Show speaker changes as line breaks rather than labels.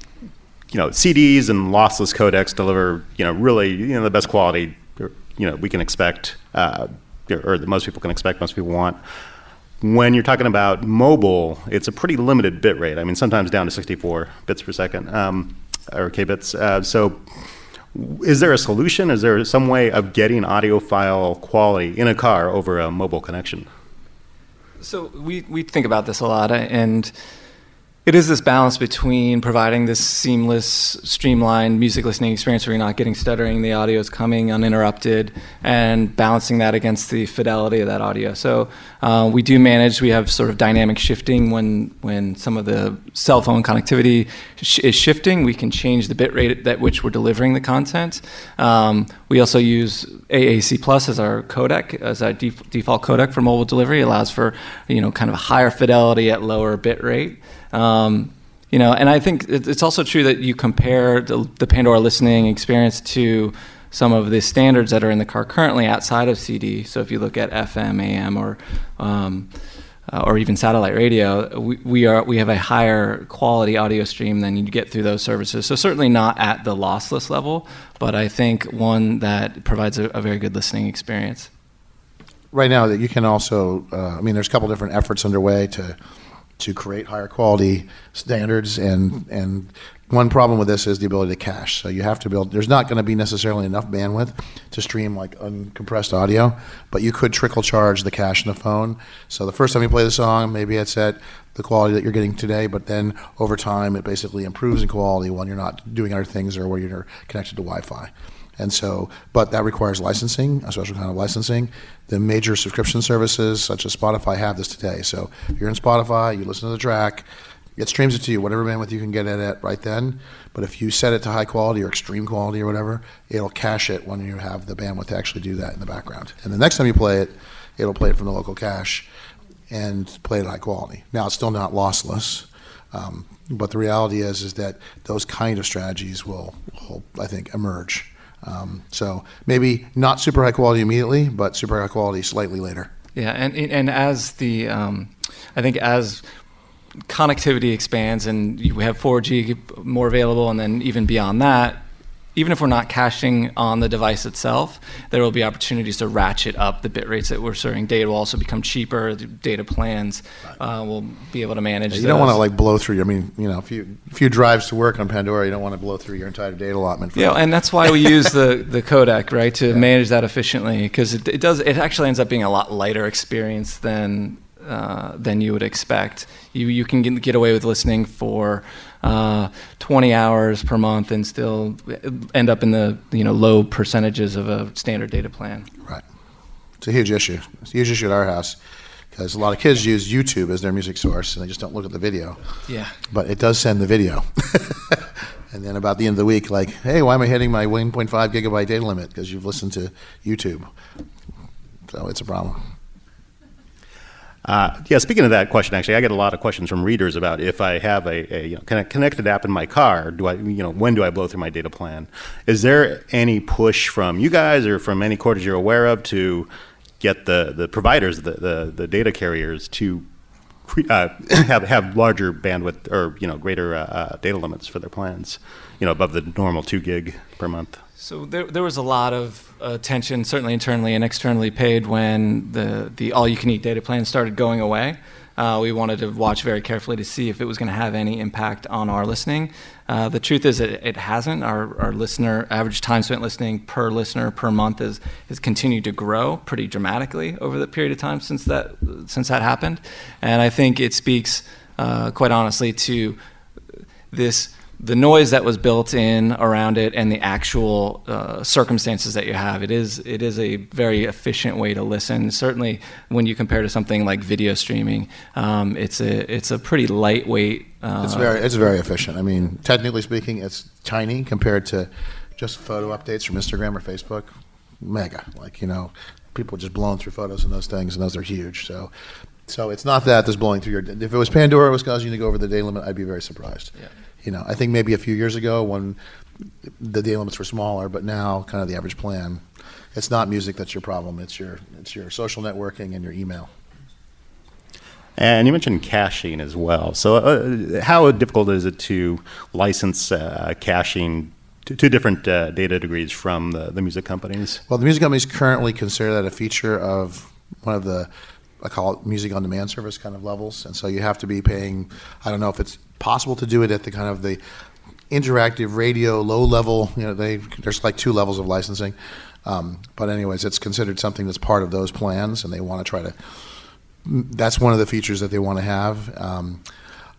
you know, CDs and lossless codecs deliver, you know, really, you know, the best quality, you know, we can expect, uh, or that most people can expect, most people want. When you're talking about mobile, it's a pretty limited bit rate. I mean, sometimes down to 64 bits per second, um, or kbits. Uh, so, is there a solution? Is there some way of getting audiophile quality in a car over a mobile connection?
So we, we think about this a lot, and it is this balance between providing this seamless, streamlined music listening experience where you're not getting stuttering, the audio is coming uninterrupted, and balancing that against the fidelity of that audio. So uh, we do manage. We have sort of dynamic shifting when when some of the cell phone connectivity sh- is shifting. We can change the bit rate at which we're delivering the content. Um, we also use AAC Plus as our codec, as our def- default codec for mobile delivery. It allows for you know kind of a higher fidelity at lower bit rate. Um, you know, and I think it's also true that you compare the, the, Pandora listening experience to some of the standards that are in the car currently outside of CD. So if you look at FM, AM, or um, uh, or even satellite radio, we, we, are we have a higher quality audio stream than you get through those services. So certainly not at the lossless level, but I think one that provides a, a very good listening experience.
Right now, that you can also, uh, I mean, there's a couple different efforts underway to to create higher quality standards and and one problem with this is the ability to cache. So you have to build. There's not going to be necessarily enough bandwidth to stream like uncompressed audio, but you could trickle charge the cache in the phone. So the first time you play the song, maybe it's at the quality that you're getting today, but then over time it basically improves in quality when you're not doing other things or where you're connected to Wi-Fi. And so, but that requires licensing, a special kind of licensing. The major subscription services, such as Spotify, have this today. So if you're in Spotify, you listen to the track, it streams it to you, whatever bandwidth you can get it at right then. But if you set it to high quality or extreme quality or whatever, it'll cache it when you have the bandwidth to actually do that in the background. And the next time you play it, it'll play it from the local cache and play it high quality. Now, it's still not lossless. Um, but the reality is, is that those kind of strategies will, will I think, emerge um, so maybe not super high quality immediately, but super high quality slightly later.
Yeah, and and as the um, I think as connectivity expands and you have 4G more available, and then even beyond that, even if we're not caching on the device itself, there will be opportunities to ratchet up the bit rates that we're serving. Data will also become cheaper. The data plans uh, will be able to manage.
You
those.
don't want to like blow through. I mean, you know, if you if you drives to work on Pandora, you don't want to blow through your entire data allotment.
yeah, and that's why we use the the codec, right, to yeah. manage that efficiently because it, it does. It actually ends up being a lot lighter experience than uh, than you would expect. You you can get away with listening for uh, 20 hours per month and still end up in the you know low percentages of a standard data plan.
Right. It's a huge issue. It's a huge issue at our house because a lot of kids use YouTube as their music source and they just don't look at the video.
Yeah.
But it does send the video. and then about the end of the week, like, hey, why am I hitting my 1.5 gigabyte data limit? Because you've listened to YouTube. So it's a problem.
Uh, yeah, speaking of that question, actually, I get a lot of questions from readers about if I have a, a you know, connected app in my car, do I, you know, when do I blow through my data plan? Is there any push from you guys or from any quarters you're aware of to get the, the providers, the, the, the data carriers, to uh, have have larger bandwidth or you know greater uh, uh, data limits for their plans, you know, above the normal two gig per month?
So there, there was a lot of attention, certainly internally and externally, paid when the, the all-you-can-eat data plan started going away. Uh, we wanted to watch very carefully to see if it was going to have any impact on our listening. Uh, the truth is, it, it hasn't. Our, our listener average time spent listening per listener per month has has continued to grow pretty dramatically over the period of time since that since that happened, and I think it speaks uh, quite honestly to this the noise that was built in around it and the actual uh, circumstances that you have. It is it is a very efficient way to listen. Certainly, when you compare to something like video streaming, um, it's a it's a pretty lightweight.
Uh, it's very it's very efficient. I mean, technically speaking, it's tiny compared to just photo updates from Instagram or Facebook. Mega, like you know, people just blowing through photos and those things, and those are huge. So. So it's not that that's blowing through your. If it was Pandora was causing you to go over the day limit, I'd be very surprised.
Yeah.
You know, I think maybe a few years ago when the day limits were smaller, but now kind of the average plan, it's not music that's your problem. It's your it's your social networking and your email.
And you mentioned caching as well. So, uh, how difficult is it to license uh, caching to, to different uh, data degrees from the, the music companies?
Well, the music companies currently consider that a feature of one of the I call it music on demand service kind of levels, and so you have to be paying. I don't know if it's possible to do it at the kind of the interactive radio low level. You know, they there's like two levels of licensing, um, but anyways, it's considered something that's part of those plans, and they want to try to. That's one of the features that they want to have. Um,